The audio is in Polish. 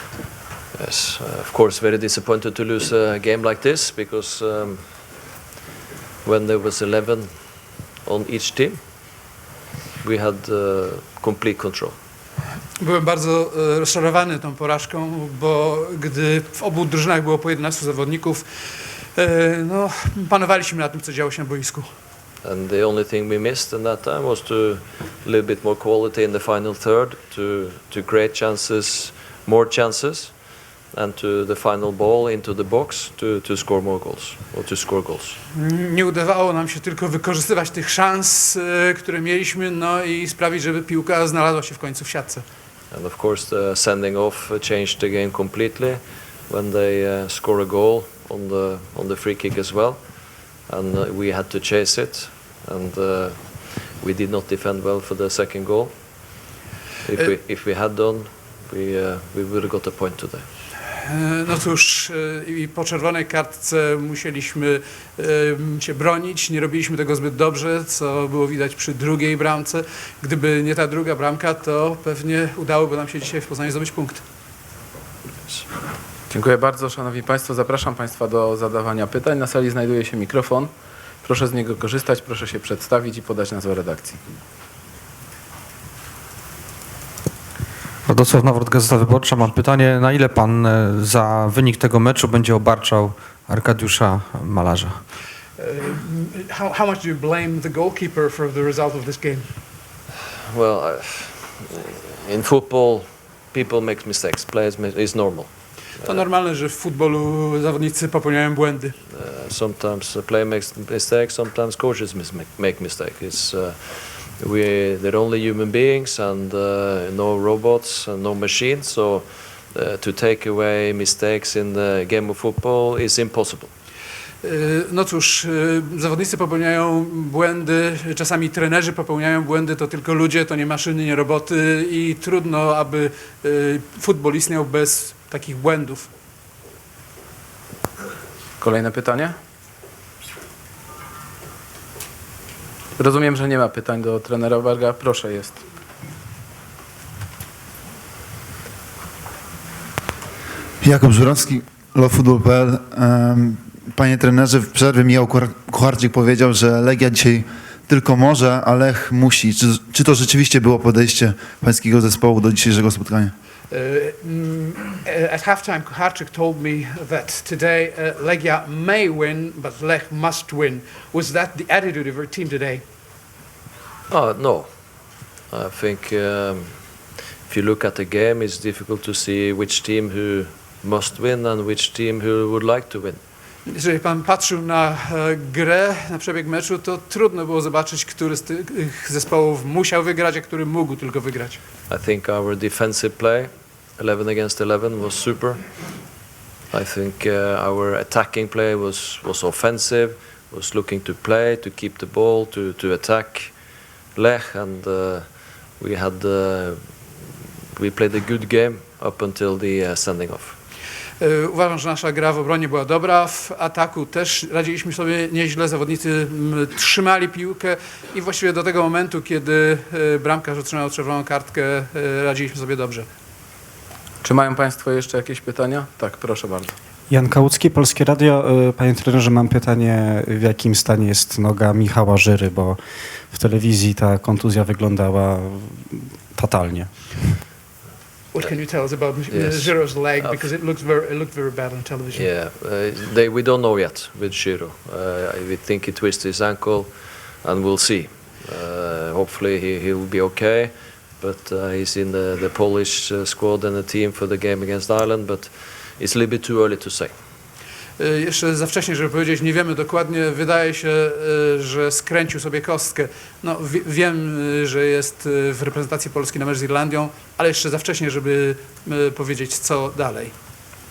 Yes, uh, of course, very disappointed to lose a game like this because um, when there was 11 on each team, we had uh, complete control. Byłem bardzo e, rozczarowany tą porażką, bo gdy w obu drużynach było po 11 zawodników, e, no, panowaliśmy nad tym, co działo się na boisku. And the only thing we missed in that time was to a little bit more quality in the final third to, to create chances, more chances, and to the final ball into the box to, to score more goals or to score goals. Nie udawało nam się tylko wykorzystywać tych szans, e, które mieliśmy, no i sprawić, żeby piłka znalazła się w końcu w siatce. And of course, the sending off uh, changed the game completely when they uh, score a goal on the on the free kick as well, and uh, we had to chase it, and uh, we did not defend well for the second goal. If we if we had done, we uh, we would have got a point today. E, No cóż, e, i po czerwonej kartce musieliśmy się bronić, nie robiliśmy tego zbyt dobrze, co było widać przy drugiej bramce. Gdyby nie ta druga bramka, to pewnie udałoby nam się dzisiaj w Poznaniu zdobyć punkt. Dziękuję bardzo, Szanowni Państwo. Zapraszam Państwa do zadawania pytań. Na sali znajduje się mikrofon. Proszę z niego korzystać, proszę się przedstawić i podać nazwę redakcji. Radosław Nawrot, Gazeta Wyborcza. Mam pytanie, na ile pan e, za wynik tego meczu będzie obarczał Arkadiusza Malarza? Uh, how, how much do you blame the goalkeeper for the result of this game? Well, in football, people make mistakes. Players ma- is normal. To normalne, że w futbolu zawodnicy popełniają błędy. Uh, sometimes a player makes mistakes, sometimes coaches mis- make mistakes. It's uh, we they're only human beings and uh, no robots and no machines. So uh, to take away mistakes in the game of football is impossible. Y, No cóż, y, zawodnicy popełniają błędy, czasami trenerzy popełniają błędy, to tylko ludzie, to nie maszyny, nie roboty i trudno, aby y, futbol istniał bez takich błędów. Kolejne pytanie? Rozumiem, że nie ma pytań do trenera Berga. Proszę, jest. Jakub Żurowski, lowfootball.pl. Panie trenerze, w przerwie Michał Kuchar- Kucharczyk powiedział, że Legia dzisiaj tylko może, a Lech musi. Czy, czy to rzeczywiście było podejście pańskiego zespołu do dzisiejszego spotkania? Uh, At halftime, Kucharczyk told me that today uh, Legia may win, but Lech must win. Was that the attitude of your team today? Oh no, I think um, if you look at the game, it's difficult to see which team who must win and which team who would like to win. Jeżeli pan patrzył na e, grę, na przebieg meczu, to trudno było zobaczyć, który z tych zespołów musiał wygrać, a który mógł tylko wygrać. I think our defensive play, 11 against 11, was super. I think uh, our attacking play was, was offensive, was looking to play, to keep the ball, to, to attack Lech, and uh, we had uh, we played a good game up until the sending off. E, Uważam, że nasza gra w obronie była dobra, w ataku też radziliśmy sobie nieźle, zawodnicy m, trzymali piłkę i właściwie do tego momentu, kiedy e, bramkarz otrzymał czerwoną kartkę, e, radziliśmy sobie dobrze. Czy mają Państwo jeszcze jakieś pytania? Tak, proszę bardzo. Jan Kałucki, Polskie Radio. Panie trenerze, mam pytanie, w jakim stanie jest noga Michała Żyry, bo w telewizji ta kontuzja wyglądała fatalnie. What can you tell us about Yes. Giro's leg? Uh, Because it looks very, it looked very bad on television. Yeah, uh, they, we don't know yet with Shiro. Uh, we think he twisted his ankle, and we'll see. Uh, hopefully he he'll be okay, but uh, he's in the the Polish uh, squad and the team for the game against Ireland. But it's a little bit too early to say. Y, Jeszcze za wcześnie, żeby powiedzieć, nie wiemy dokładnie. Wydaje się, y, że skręcił sobie kostkę. No, wi- wiem, y, że jest w reprezentacji Polski na mecz z Irlandią, ale jeszcze za wcześnie, żeby powiedzieć, co dalej.